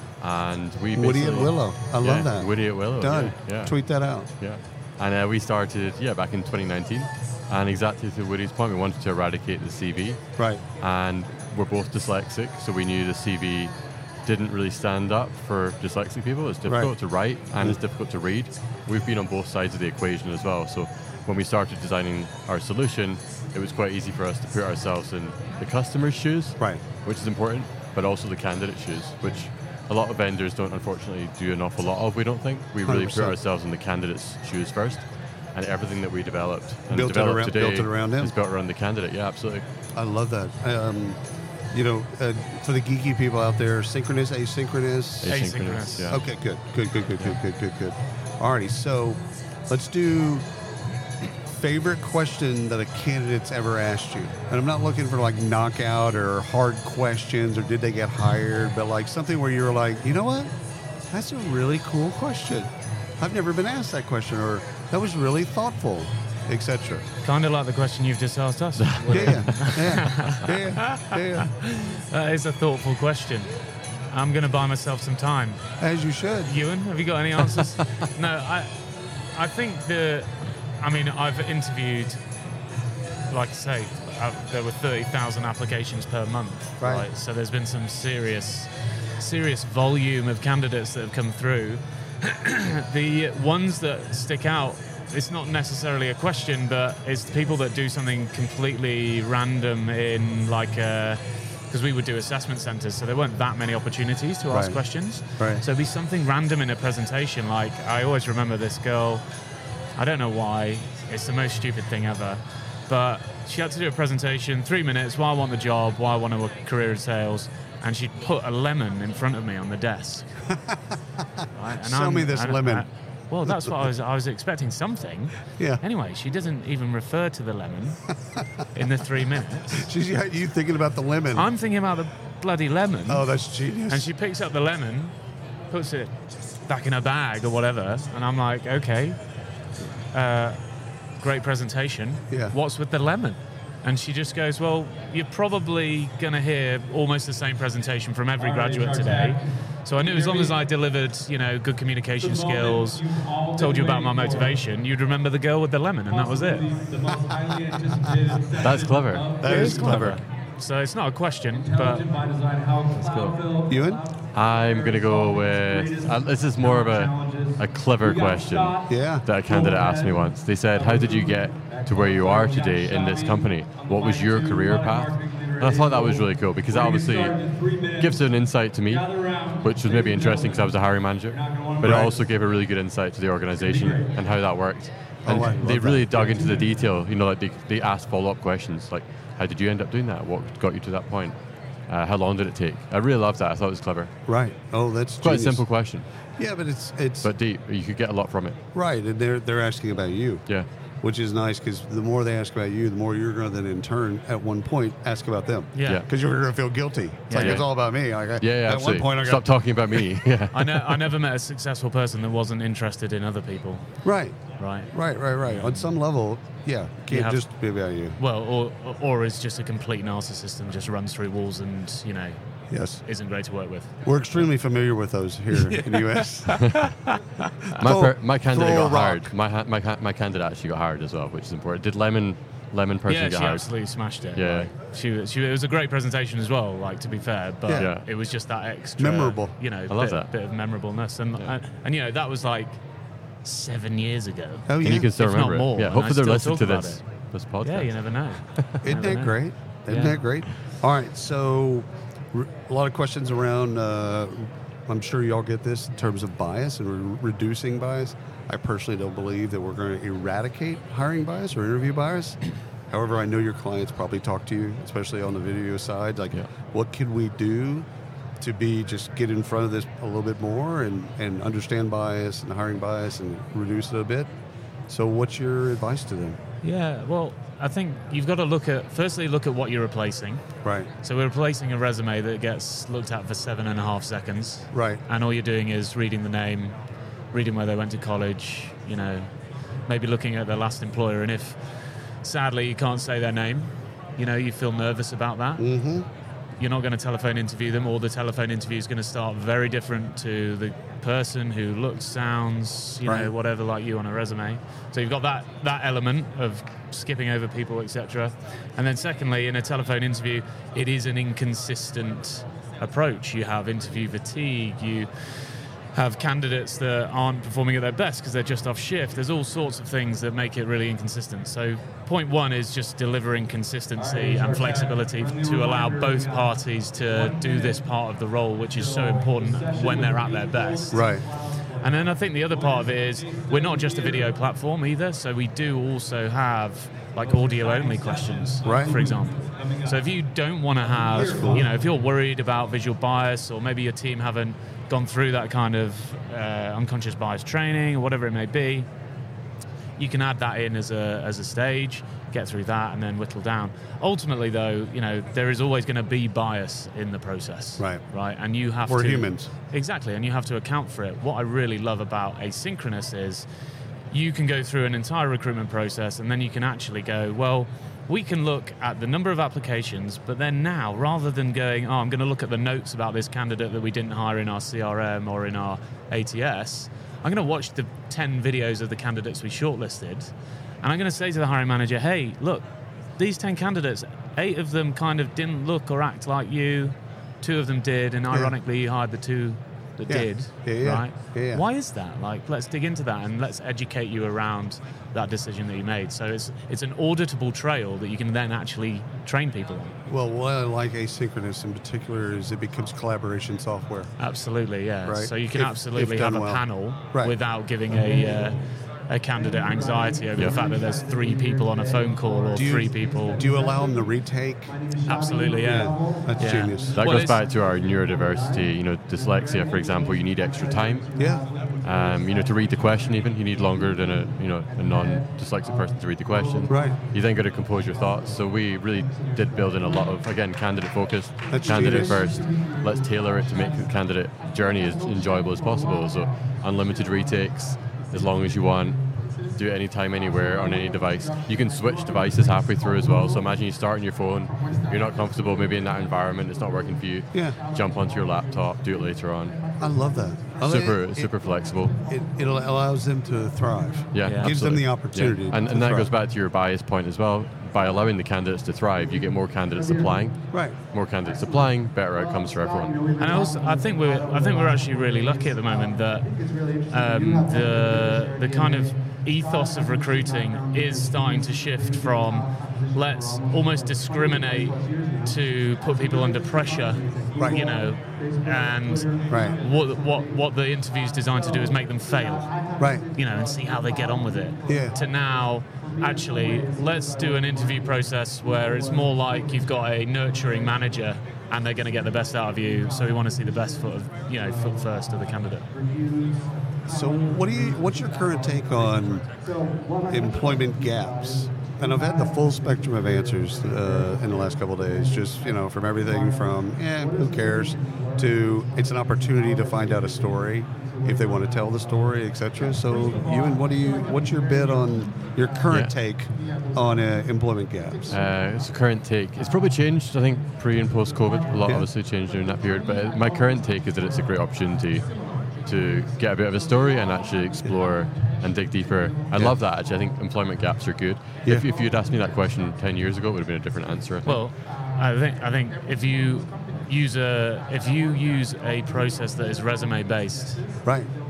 and we Woody and basically- Willow. I yeah, love that. Woody at Willow. Oh, Done. Yeah. yeah. Tweet that out. Yeah. And uh, we started yeah back in 2019, and exactly to Woody's point, we wanted to eradicate the CV, Right. and we're both dyslexic, so we knew the CV didn't really stand up for dyslexic people. It's difficult Right. to write and it's difficult to read. We've been on both sides of the equation as well. So when we started designing our solution, it was quite easy for us to put ourselves in the customer's shoes, Right. which is important, but also the candidate's shoes, which a lot of vendors don't unfortunately do an awful lot of. We don't think we really put 100%. ourselves in the candidate's shoes first. And everything that we developed and Built it developed around- today built it around them. is built around the candidate. Yeah, absolutely. I love that. Um, you know, uh, for the geeky people out there, synchronous, asynchronous. Asynchronous. Yeah. Okay, good, good, good, good, good, good, good, good. Alrighty, so let's do favorite question that a candidate's ever asked you. And I'm not looking for like knockout or hard questions or did they get hired, but like something where you're like, you know what? That's a really cool question. I've never been asked that question, or that was really thoughtful, etc. Kind of like the question you've just asked us. Yeah, yeah, yeah, yeah, yeah. that is a thoughtful question. I'm going to buy myself some time. As you should. Ewan, have you got any answers? no, I, I think the, I mean, I've interviewed, like I say, I've, there were thirty thousand applications per month, Right. So there's been some serious, serious volume of candidates that have come through. the ones that stick out, it's not necessarily a question, but it's the people that do something completely random in like a. Because we would do assessment centres, so there weren't that many opportunities to ask Right. questions. Right. So it'd be something random in a presentation. Like I always remember this girl. I don't know why. It's the most stupid thing ever. But she had to do a presentation, three minutes. Why I want the job? Why I want a career in sales? And she put a lemon in front of me on the desk. Right, and Sell me this I don't- lemon. I- well, that's what I was. I was expecting something. Yeah. Anyway, she doesn't even refer to the lemon in the three minutes. She's got you thinking about the lemon. I'm thinking about the bloody lemon. oh, that's genius. And she picks up the lemon, puts it back in her bag or whatever, and I'm like, okay, uh, great presentation. Yeah. What's with the lemon? And she just goes, well, you're probably going to hear almost the same presentation from every graduate today. So I knew as long as I delivered, you know, good communication skills, told you about my motivation, you'd remember the girl with the lemon, and that was it. That's clever. that is clever. So it's not a question, but cool. Ewan? I'm going to go with. Uh, this is more of a, a clever question Yeah. that a candidate asked me once. They said, How did you get to where you are today in this company? What was your career path? And I thought that was really cool because that obviously gives an insight to me, which was maybe interesting because I was a hiring manager. But it Right. also gave a really good insight to the organization and how that worked. Oh, And I love they that. really dug into the detail. You know, like they, they asked follow up questions like, How did you end up doing that? What got you to that point? Uh, how long did it take? I really loved that. I thought it was clever. Right. Oh, that's Quite genius. a simple question, Yeah, but it's it's but deep. You could get a lot from it. right, and they're they're asking about you, Yeah. which is nice because the more they ask about you, the more you're going to then in turn at one point ask about them. yeah. Yeah. Because you're going to feel guilty. It's like Yeah. it's all about me. Like, I- Yeah, yeah at one absolutely. point, I Stop got talking about me. Yeah. I, ne- I never met a successful person that wasn't interested in other people, right, right? right, right, right. On some level, yeah, can't have- just be about you. Well, or or is just a complete narcissist and just runs through walls and you know Yes, isn't great to work with. we're extremely familiar with those here in the U.S. My, Throw- per- my candidate throw a got hired. rock. My, ha- my, ca- my candidate actually got hired as well, which is important. Did Lemon Lemon person yeah, get she hired? absolutely smashed it. Yeah. like, she she it was a great presentation as well. Like to be fair, but Yeah. Yeah. it was just that extra Memorable. You know, love bit, that. bit of memorableness and, and and you know that was like seven years ago. Oh And yeah, you can still If not remember more, it. Yeah. and I Hopefully they're still listening to talk about this it. this podcast. Yeah, you never know. Isn't Never that know. great? Isn't Yeah. that great? All right, so r- a lot of questions around. Uh, I'm sure y'all get this in terms of bias and re- reducing bias. I personally don't believe that we're going to eradicate hiring bias or interview bias. However, I know your clients probably talk to you, especially on the video side. Like, Yeah. what can we do to be just get in front of this a little bit more and, and understand bias and hiring bias and reduce it a bit? So, what's your advice to them? Yeah, well, I think you've got to look at firstly look at what you're replacing. Right, So we're replacing a resume that gets looked at for seven and a half seconds. right, and all you're doing is reading the name, reading where they went to college, you know, maybe looking at their last employer. And if sadly you can't say their name, you know, you feel nervous about that. mm-hmm. You're not going to telephone interview them, or the telephone interview is going to start very different to the person who looks, sounds, you Right. know, whatever like you on a resume. So you've got that that element of skipping over people, etc. And then secondly, in a telephone interview, it is an inconsistent approach. You have interview fatigue. You have candidates that aren't performing at their best because they're just off shift. There's all sorts of things that make it really inconsistent. So, point one is just delivering consistency and flexibility to allow both parties to do this part of the role, which is so important when they're at their best. right. And then I think the other part of it is we're not just a video platform either, so we do also have like audio only questions, Right. for example. So if you don't want to have, you know, if you're worried about visual bias or maybe your team haven't gone through that kind of uh, unconscious bias training or whatever it may be, you can add that in as a as a stage, get through that, and then whittle down. Ultimately, though, you know there is always going to be bias in the process, Right. Right, and you have We're to humans. exactly, and you have to account for it. What I really love about asynchronous is you can go through an entire recruitment process, and then you can actually go well. We can look at the number of applications, but then now, rather than going, oh, I'm going to look at the notes about this candidate that we didn't hire in our CRM or in our ATS, I'm going to watch the 10 videos of the candidates we shortlisted, and I'm going to say to the hiring manager, hey, look, these 10 candidates, eight of them kind of didn't look or act like you, two of them did, and ironically, you hired the two that Yeah. did, Yeah, yeah. right? Yeah, yeah. Why is that? Like, let's dig into that and let's educate you around that decision that you made. So it's it's an auditable trail that you can then actually train people on. Well, what I like asynchronous in particular is it becomes collaboration software. Absolutely, yeah. Right. So you can If- absolutely if done have a well. panel Right. without giving a uh, a candidate anxiety over Yeah. the fact that there's three people on a phone call or Do you- three people. Do you allow them to retake? absolutely, yeah. That's Yeah. genius. That Well, goes it's- back to our neurodiversity. You know, dyslexia, for example, you need extra time. Yeah. Um, you know, to read the question, even you need longer than a you know a non-dyslexic person to read the question. Right. You then got to compose your thoughts. So we really did build in a lot of again candidate focused, That's candidate genius. first. Let's tailor it to make the candidate journey as enjoyable as possible. So unlimited retakes, as long as you want. Do it anytime, anywhere, on any device. You can switch devices halfway through as well. So imagine you start on your phone, you're not comfortable maybe in that environment, it's not working for you. Yeah. Jump onto your laptop, do it later on. I love that. I love Super, it, It- super flexible. It, it allows them to thrive. Yeah, Yeah. Gives them absolutely. the opportunity And, to and that thrive. goes back to your bias point as well. By allowing the candidates to thrive, you get more candidates applying. Right. More candidates applying, better outcomes for everyone. And I also, I think we're, I think we're actually really lucky at the moment that um, the the kind of ethos of recruiting is starting to shift from let's almost discriminate to put people under pressure, Right. you know, and Right. what what what the interview's designed to do is make them fail Right. you know, and see how they get on with it. Yeah. To now, actually, let's do an interview process where it's more like you've got a nurturing manager and they're going to get the best out of you. So we want to see the best foot of, you know, foot first of the candidate. So, what do you? What's your current take on employment gaps? And I've had the full spectrum of answers uh, in the last couple of days. Just you know, from everything from "eh, who cares" to "it's an opportunity to find out a story if they want to tell the story, etc." So, you and what do you? What's your bid on your current Yeah. take on uh, employment gaps? Uh, it's the current take. It's probably changed, I think, pre and post COVID. A lot Yeah. obviously changed during that period. But uh, my current take is that it's a great opportunity to get a bit of a story and actually explore and dig deeper. I Yeah. love that, actually. I think employment gaps are good. If, Yeah. if you'd asked me that question 10 years ago, it would have been a different answer. I think. Well, I think I think if you use a if you use a process that is resume based, right.